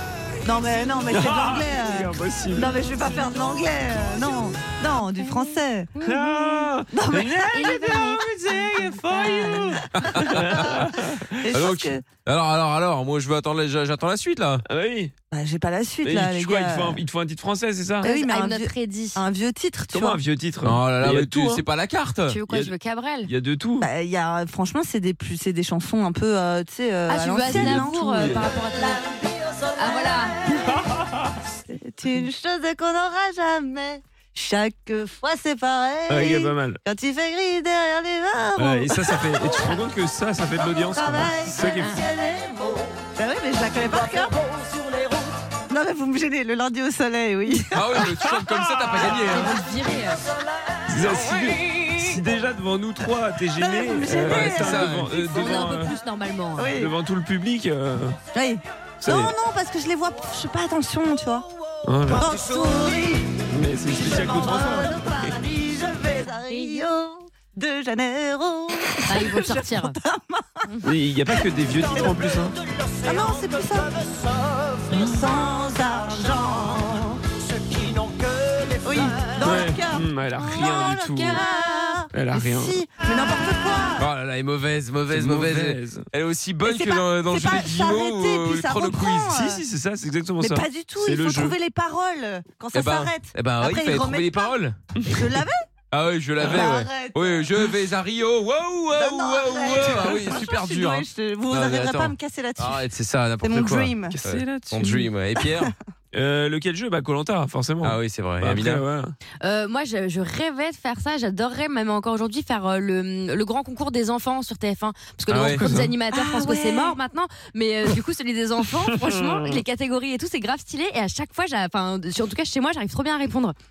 Non, mais non, mais c'est de l'anglais. euh. C'est impossible. Non, mais je vais pas faire de l'anglais. euh, Non, non, du français. Ah. Non, mais. Et je Alors, pense que- Alors alors alors, moi je veux attendre la- j'attends la suite là. Ah oui. Bah, j'ai pas la suite, Mais là, tu les crois, il, te gars. euh. faut un, il te faut un titre français, c'est ça Ah oui, mais I'm un not vieux- ready. Un vieux titre, tu Comment vois. un vieux titre Oh là là, Il y a mais tu- tout, hein. c'est pas la carte. Tu veux quoi y a- Je veux Cabrel. Il y a de tout. Bah, il y a, franchement, c'est des, plus- c'est des chansons un peu, euh, tu sais, euh, Ah, à tu veux l'ancienne, hein. Aznavour euh, par rapport à ta... Ah voilà. Bah. C'est une chose qu'on n'aura jamais. Chaque fois, c'est pareil. Ouais, il y a pas mal. Quand il fait gris derrière les barreaux. Ouais, et ça, ça fait. Et tu te rends compte que ça, ça fait de l'audience. quoi. Travail, C'est ça qui est fou. Bah oui, mais je la connais par cœur. Non, mais vous me gênez, le lundi au soleil, oui. Ah oui, mais tu chantes comme ça, t'as pas gagné. Ils hein. vont te virer. euh. Ah C'est ça, Si, si déjà devant nous trois, t'es Bah, gêné, mais c'est euh, vrai. attends, C'est ça, devant, euh, Il faut devant, un euh, peu plus normalement. hein. Oui. devant tout le public. euh, Oui. ça y Non, est. non, parce que je les vois, je fais pas attention, tu vois. Oh là, Oh, souris, mais c'est spécial contre enfants. au paradis, je vais à Rio de Janeiro. Ah, ils vont te sortir. Mais Il n'y a pas que des vieux titres en plus. Hein. Ah non, c'est plus ça. Sans argent. Ceux qui n'ont que les Oui, dans ouais. le cœur. Hmm, elle a Dans rien le du tout. cœur. Elle a Mais rien. Si, mais n'importe quoi. Oh là là, elle est mauvaise, mauvaise, C'est mauvaise. mauvaise. Elle est aussi bonne Ah. Mais c'est que pas- Euh, dans, dans le c'est jeu pas des Dimo s'arrêter, ou puis le ça chrono quiz. reprend. euh. Si, si, c'est ça, c'est exactement Mais ça. pas du tout, C'est il le faut jeu. trouver les paroles quand Oh, ça Eh ben, s'arrête. eh ben, oui, Après, il fallait ils trouver les remettent pas. paroles. Je l'avais Ah oui, je l'avais, Bah, ouais. arrête. Oui, je vais à Rio. Waouh, waouh, Non, waouh, non, waouh. arrête. Ah oui, super Je suis dur. douée, hein. je te- Vous Non, mais n'arriverez pas attends. à me casser là-dessus. Arrête, c'est ça, C'est n'importe mon quoi. dream. Qu'est-ce que c'est là-dessus Ton dream, ouais. Et Pierre Euh, Lequel jeu Bah, Colanta, forcément. Ah oui, c'est vrai. Bah, après, Amina ouais. Euh, moi, je, je rêvais de faire ça. J'adorerais même encore aujourd'hui faire euh, le, le grand concours des enfants sur TF1. Parce que Ah le grand ouais. concours des animateurs, je Ah pense que ouais. c'est mort maintenant. Mais euh, du coup, celui des enfants, franchement, les catégories et tout, c'est grave stylé. Et à chaque fois, j'a- enfin, en tout cas, chez moi, j'arrive trop bien à répondre.